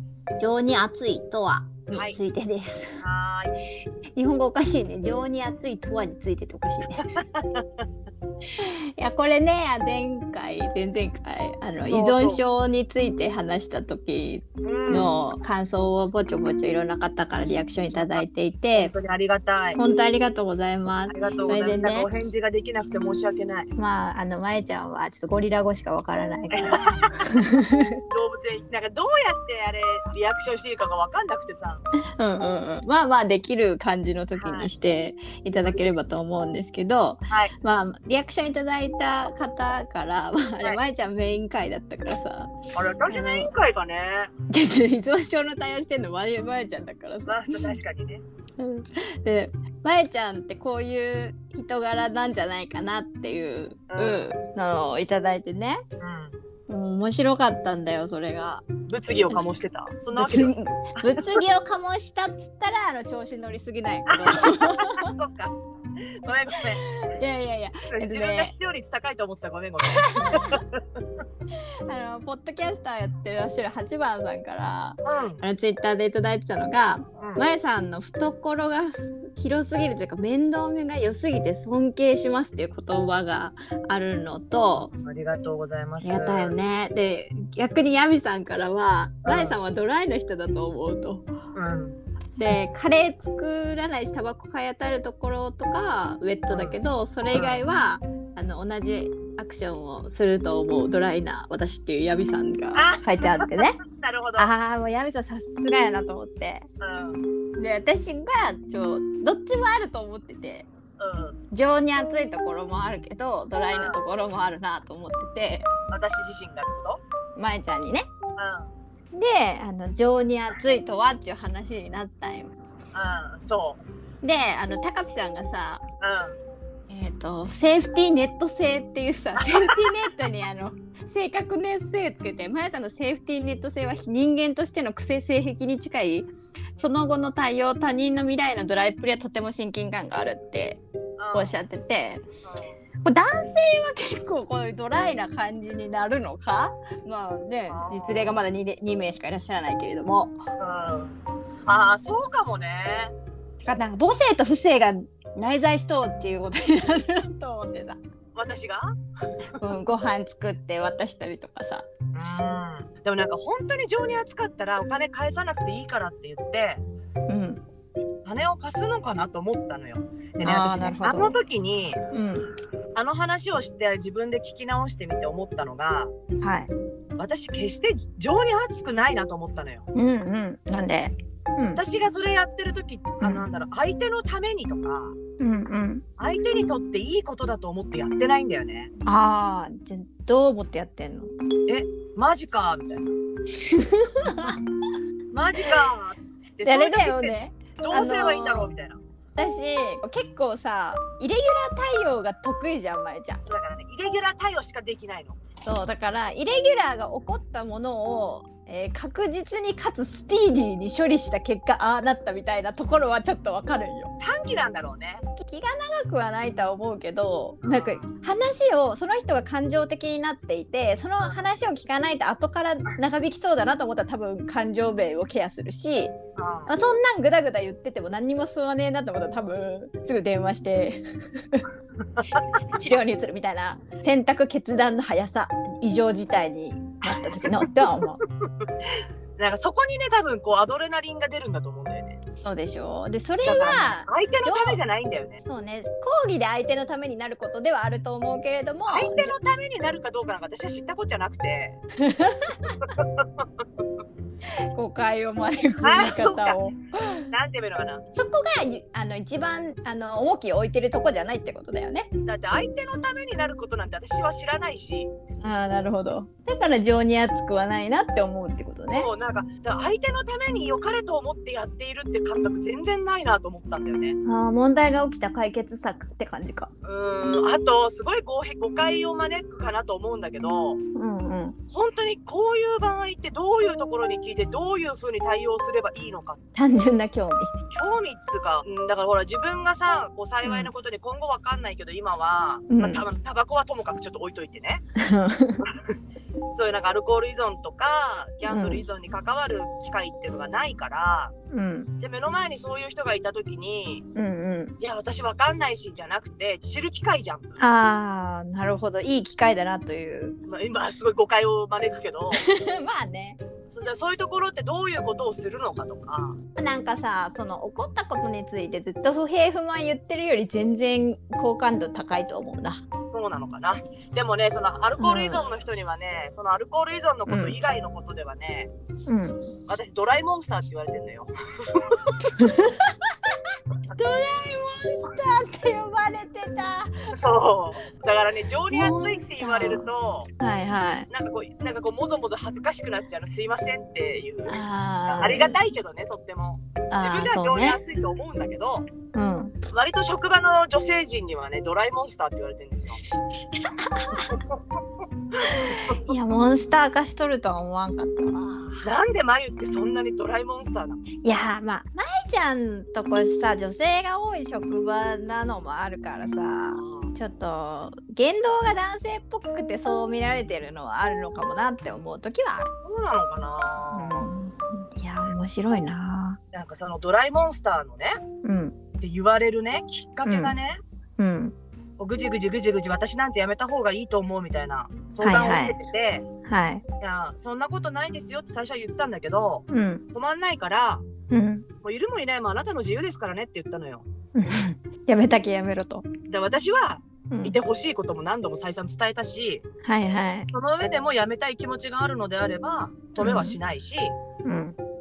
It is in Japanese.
情に熱いとははにいついてです。はーい。日本語おかしいね。情に熱いとはについてっておかし いね。いやこれね前回前々回あの依そうそう存症について話した時うん、本の感想をぼちょぼちょいろんな方からリアクションいただいていて当にありがたい。本当ありがとうございますありがとうございそまれす。でなんねかお返事ができなくて申し訳ない。動まああのまえちゃんはちょっとゴリラ語しかわからないから 物園なんかどうやってあれリアクションしていいかがわかんなくてさ。うんうん、うん、まあまあできる感じの時にしていただければと思うんですけど、はいまあリアクションいただいた方から、 まあ、あはれいまえちゃんメイン会だったからさあれ私の委員会がね。ちょっと依存症の対応してんのまえまえちゃんだからまさあ確かにね。でまえちゃんってこういう人柄なんじゃないかなっていううんのをいただいてね、うもう面白かったんだよそれが。ん。物議を醸してた。そんなわけ物だ議。物議を醸したっつったらあの調子乗りすぎないけど そっか。ごめ んいやいやいやごめん。自分が必要率高いと思ってた。ごめんごあのポッドキャスターやってらっしゃる8番さんからめん。うん。あのツイッターでいただいてたのがうんまえさんの懐が広すぎるというか面倒見が良すぎて尊敬しますっていう言葉があるのとありがとうございまあす。りがたいよねで逆にヤミさんからは「まえさんはドライな人だと思う」と。うん。でカレー作らないしタバコ買い当たるところとかウェットだけど、それ以外は、あの同じアクションをすると思うドライな私っていうヤミさんがあ書いてあってねなるほど。ああもうヤミさんさすがやなと思ってうん。うん。で私がちょどっちもあると思ってて情に熱いところもあるけどドライなところもあるなと思ってて私自身がってこまえちゃんにねと？うん。であの情に熱いとはっていう話になったんようん、そう。であの高ピさんがさうえー、とセーフティーネット製っていうさセーフティーネットにあの正確な性つけてまやさんのセーフティーネット性は人間としての癖性癖に近いその後の対応他人の未来のドライプレはとても親近感があるってん。おっしゃっててこれ男性は結構こういうドライな感じになるのかまあねあー実例がまだ 2, で2名しかいらっしゃらないけれどもうん。うん。ああ、そうかもね。てかなんか母性と不正が内在しとうっていうことになるなと思ってさ、私が。うん、ご飯作って渡したりとかさうん。でもなんか本当に情に扱ったらお金返さなくていいからって言ってうん金を貸すのかなと思ったのよ。でね、あー私なるねほどあの時にうあの話をして自分で聞き直してみて思ったのが、ん、はい。私決して情に熱くないなと思ったのよ。うんうん。なんで？うん私がそれやってる時、あうんなんだろう相手のためにとかうん相手にとっていいことだと思ってやってないんだよね。うん。ああ、じゃどう思ってやってんの？マジかみたいな。マジかって誰だよ。ね。そういう時ってどうすればいいんだろうみたいな。私結構さ、イレギュラー対応が得意じゃんまえちゃん。そうだからね、イレギュラー対応しかできないの。そうだからイレギュラーが起こったものを。えー確実にかつスピーディーに処理した結果ああなったみたいなところはちょっとわかるんよ。短期なんだろうね。気が長くはないとは思うけどなんか話をその人が感情的になっていてその話を聞かないと後から長引きそうだなと思ったら多分感情面をケアするし、まあ、そんなんグダグダ言ってても何にも進まねえなと思ったら多分すぐ電話して治療に移るみたいな選択決断の速さ異常事態になった時のとは思う。なんかそこにね、多分こうアドレナリンが出るんだと思うんだよね。そうでしょうでそれだからは相手のためじゃないんだよね。そうね講義で相手のためになることではあると思うけれども相手のためになるかどうかなんか私は知ったことじゃなくて、誤解を招く言い方をなんて言うのかな。そこがゆあの一番あの重きを置いてるとこじゃないってことだよねだって相手のためになることなんて私は知らないし、ああなるほどだから情に熱くはないなって思うってことそうなんかだから相手のために良かれと思ってやっているって感覚全然ないなと思ったんだよね。ああ問題が起きた解決策って感じかうーんあとすごい誤誤解を招くかなと思うんだけどうんうん本当にこういう場合ってどういうところに聞いてどういうふうに対応すればいいのか単純な興味興味っつうか、うんだからほら自分がさこう幸いなことに今後わかんないけど今は、うんまあ、たタバコはともかくちょっと置いといてねそういうなんかアルコール依存とかギャンブル依存に関わる機会っていうのがないから、うんじゃあ目の前にそういう人がいた時にうんういや私わかんないしじゃなくて知る機会じゃん、んああなるほどいい機会だなというまあ、今すごい誤解を招くけど まあねそうだそういうところってどういうことをするのかとかなんかさその怒ったことについてずっと不平不満言ってるより全然好感度高いと思うなそうなのかなでもねそのアルコール依存の人にはね、そのアルコール依存のこと以外のことではね、う私ドライモンスターって言われてんのよ。 んドラえもんスターって呼ばれてたそう。だからね情に熱いって言われるとはいはいなんかこうなんかこうもぞもぞ恥ずかしくなっちゃうのすいませんっていう。あーありがたいけどねとっても自あ分ーではそ情うにね熱いと思うんだけど、うん割と職場の女性陣にはねドライモンスターって言われてんですよいやモンスター化しとるとは思わんかったななんで眉ってそんなにドライモンスターなのいやーまあまいちゃんとこさ女性が多い職場なのもあるからさちょっと言動が男性っぽくてそう見られてるのはあるのかもなって思う時はそうなのかな、ある、いやー面白いななんかそのドライモンスターのねうんって言われるねきっかけがね、うんこうぐじぐじぐじぐじ私なんてやめた方がいいと思うみたいな相談を受けてて、いはいやそんなことないですよって最初は言ってたんだけどうん止まんないからもうん ういるもいないもあなたの自由ですからねって言ったのよ。やめたきやめろと、で私はうんいてほしいことも何度も再三伝えたしはいはいその上でもやめたい気持ちがあるのであれば止めはしないし、うん